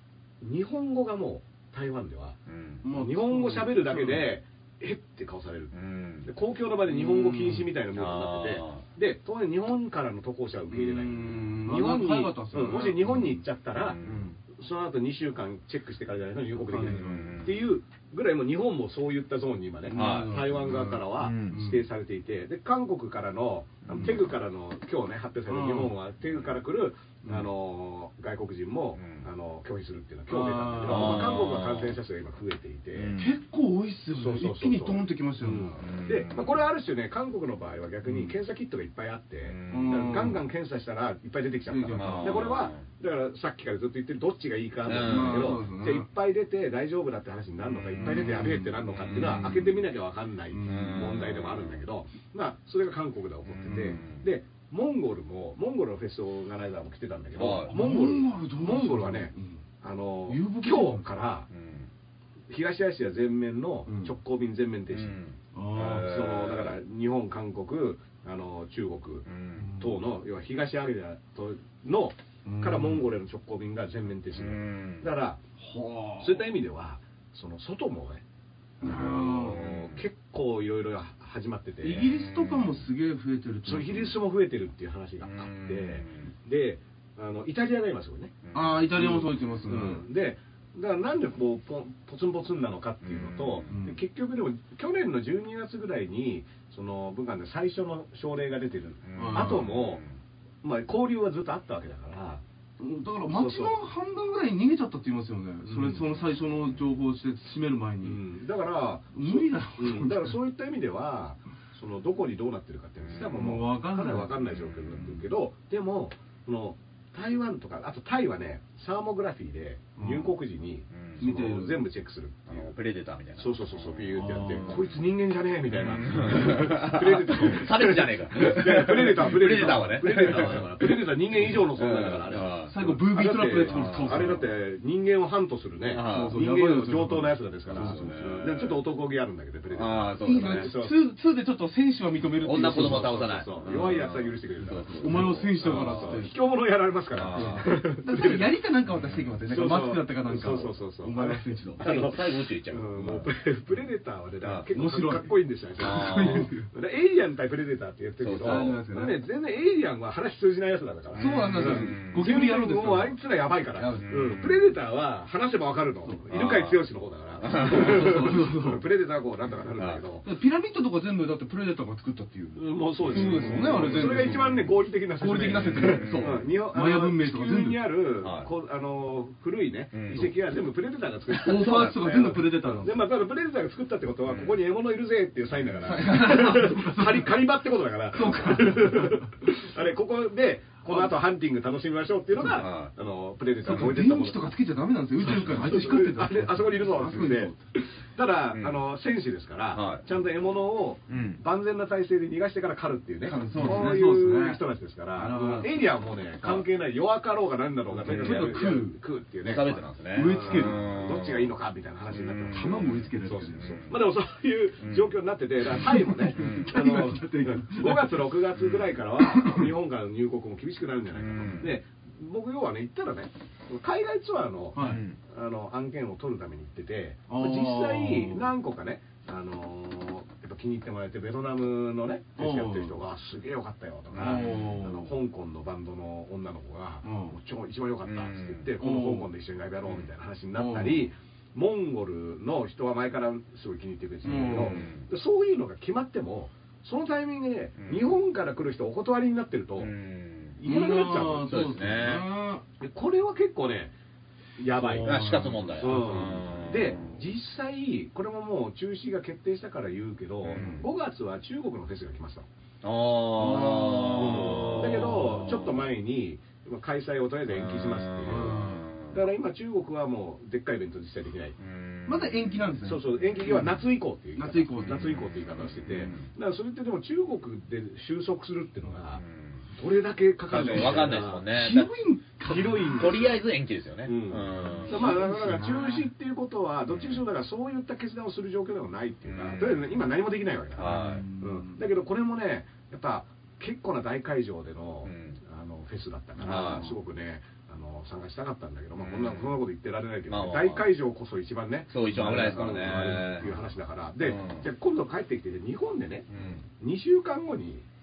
日本語がもう台湾ではうんもう日本語喋るだけでえって顔されるうんで公共の場で日本語禁止みたいなムードになっててで当然日本からの渡航者は受け入れないうん日本にまあなんか海外だったんですよねうんもし日本に行っちゃったうらんその後2週間チェックしてからじゃないと入国できないうんっていうぐらいもう日本もそういったゾーンに今ね、はい台湾側からはうん指定されていて、で韓国からのあのテグからの今日ね発表された日本はテグから来るあの外国人もうんあの拒否するっていうのは今日出たんだけど、あーまあ韓国は感染者数が今増えていて。うん結構多いっすよそうねそうそうそ一気うにドーンってきましたよねうんで、まあ、これはある種ね韓国の場合は逆に検査キットがいっぱいあって、うんだからガンガン検査したらいっぱい出てきちゃった、出てきちゃったでこれはだからさっきからずっと言ってるどっちがいいかなんだけど、うんまあそうでじすねゃあいっぱい出て大丈夫だって話になるのか、いっぱい出てやべえってなるのかっていうのうはん開けてみなきゃわかんないうん問題でもあるんだけど、まあ、それが韓国では起こってて、うんでモンゴルもモンゴルのフェスオーガナイザーも来てたんだけど、はいモンゴルモンゴルどうするモンゴルはねあの遊牧今日から東アジア全面の直行便全面停止、あそのだから日本、韓国、あの中国等の要は東アジアとのうんからモンゴルへの直行便が全面停止になるだからはあそういった意味ではその外もねうん結構いろいろ始まっててイギリスとかもすげえ増えてるってそうイギリスも増えてるっていう話があってであのイタリアが今すごいねああイタリアもそう言ってますねうん、でだからなんでこうポンポツンポツンなのかっていうのと、うんで結局でも去年の12月ぐらいにその武漢で最初の症例が出てる、うんあとも、まあ、交流はずっとあったわけだから、だから街の半分ぐらい逃げちゃったって言いますよねそれうんその最初の情報をして閉める前うにんだから無理だようんだからそういった意味ではそのどこにどうなってるかっていうのは実はもうもう分かんないかなり分かんない状況になってるけどでもその台湾とかあとタイはねサーモグラフィーで入国時に、うんその見てる全部チェックするってあいうのプレデターみたいなそうそうそうそうビューってやってあーこいつ人間じゃねえみたいなうんプレデターサルじゃねえかいやプレデタープレデターはねプレデターはだからプレデター人間以上の存在だからあれはうん最後ブービートラップで倒すあれだって人間をハントするねあー人間の上等なやつらですからそうそうそううんでもちょっと男気あるんだけどプレデターああそういいだねねそう2 2でちょっと戦士は認めるっていう女子供は倒さないそうそうそう弱い奴は許してくれるからそうそうお前は戦士だからそっうそうて卑怯者やられますからあだからやりかなんか渡してきますよねなんかマスクだったかなんかそうそうそうそうお前は戦士だ最後最後宇宙行っちゃううんもうプレ プレデターはね、だからあ結面白構いかっこいいんですよね。あかっこいいですだからエイリアン対プレデターって言ってるけど、そうそうありますよねね全然エイリアンは話通じないやつらだから。そうなんですようんゴキブリ野郎ですよもうあいつらやばいから。やばういんプレデターは話せばわかるの。犬飼剛の方だから。うん プレデターはこうなんとかなるんだけど。ピラミッドとか全部だってプレデターが作ったっていううんもうそうですそうですよねあれ全部それが一番ね合理的な説明合理的な説明そううん日本あのマヤ文明とか全部地球にあるはいこうあの古いねうん遺跡は全部プレデターが作ったオーファースとか全部プレデターなんでですまあ、ただプレデターが作ったってことは、ここに獲物いるぜっていうサインだから、 狩り狩り場ってことだから、 あれ、ここで、この後ハンティング楽しみましょうっていうのが、あのプレデタそうーがか置いてった電もの気とかつけちゃダメなんですよ宇宙からあいつ光ってたあれあそこにいるぞあそってこ言っにいるてぞただ、うんあの戦士ですから、はいちゃんと獲物をうん万全な体制で逃がしてから狩るっていうね、狩るそそううですねそういでうすね人たちですから、あのエイリアンはもうね、関係ない、弱かろうが何だろうが、とにかくやるとにかく食う食うっていうね、食べてなんですね植え付けるうんどっちがいいのかみたいな話になってます卵植え付けるやつそうそうそうまあでもそういう状況になってて、だからタイもね、あの5月、6月ぐらいからは、日本からの入国も厳しくなるんじゃないかうんと。で、僕、要はね、行ったらね、海外ツアーのはいうんあの案件を取るために行ってて、あー実際、何個かね、あのーやっぱ気に入ってもらえて、ベトナムのね、フェスやってる人が、すげえよかったよとか、あおーの香港のバンドの女の子が、うんもう超一番よかったって言って、うん今度香港で一緒にライブやろうみたいな話になったり、モンゴルの人は前からすごい気に入ってくれてたんだけど、うんでそういうのが決まっても、そのタイミングで、うん日本から来る人お断りになってると、うん行けなくなっちゃうのんそうですねでこれは結構ね、やばい。あ死活問題うんうんで実際、これももう中止が決定したから言うけど、ん5月は中国のフェスが来ましたあのあだけど、ちょっと前にまあ開催をとりあえず延期しますっていう、だから今、中国はもうでっかいイベント実際できない、まだ延期なんですねそうそう延期は夏以降っていう言い方夏以降夏以降っていう言い方をしてて、うんだからそれってでも中国で収束するっていうのが、どれだけかかる分かんないですもんねヒロインか広いとりあえず延期ですよねううんんまあ、だから中止っていうことは、どっちにしろだからそういった決断をする状況ではないっていうか、うんとりあえずね今、何もできないわけだから、はうん、だけどこれもね、やっぱ結構な大会場での,、うんあのフェスだったから、はいすごくね、あの参加したかったんだけど、まあ、うんこんなこんなこと言ってられないけど、まあまあ大会場こそ一番ね、そう一番危ないですからねあのっていう話だから、で、うんじゃあ今度帰ってきて、日本でね、うん2週間後に、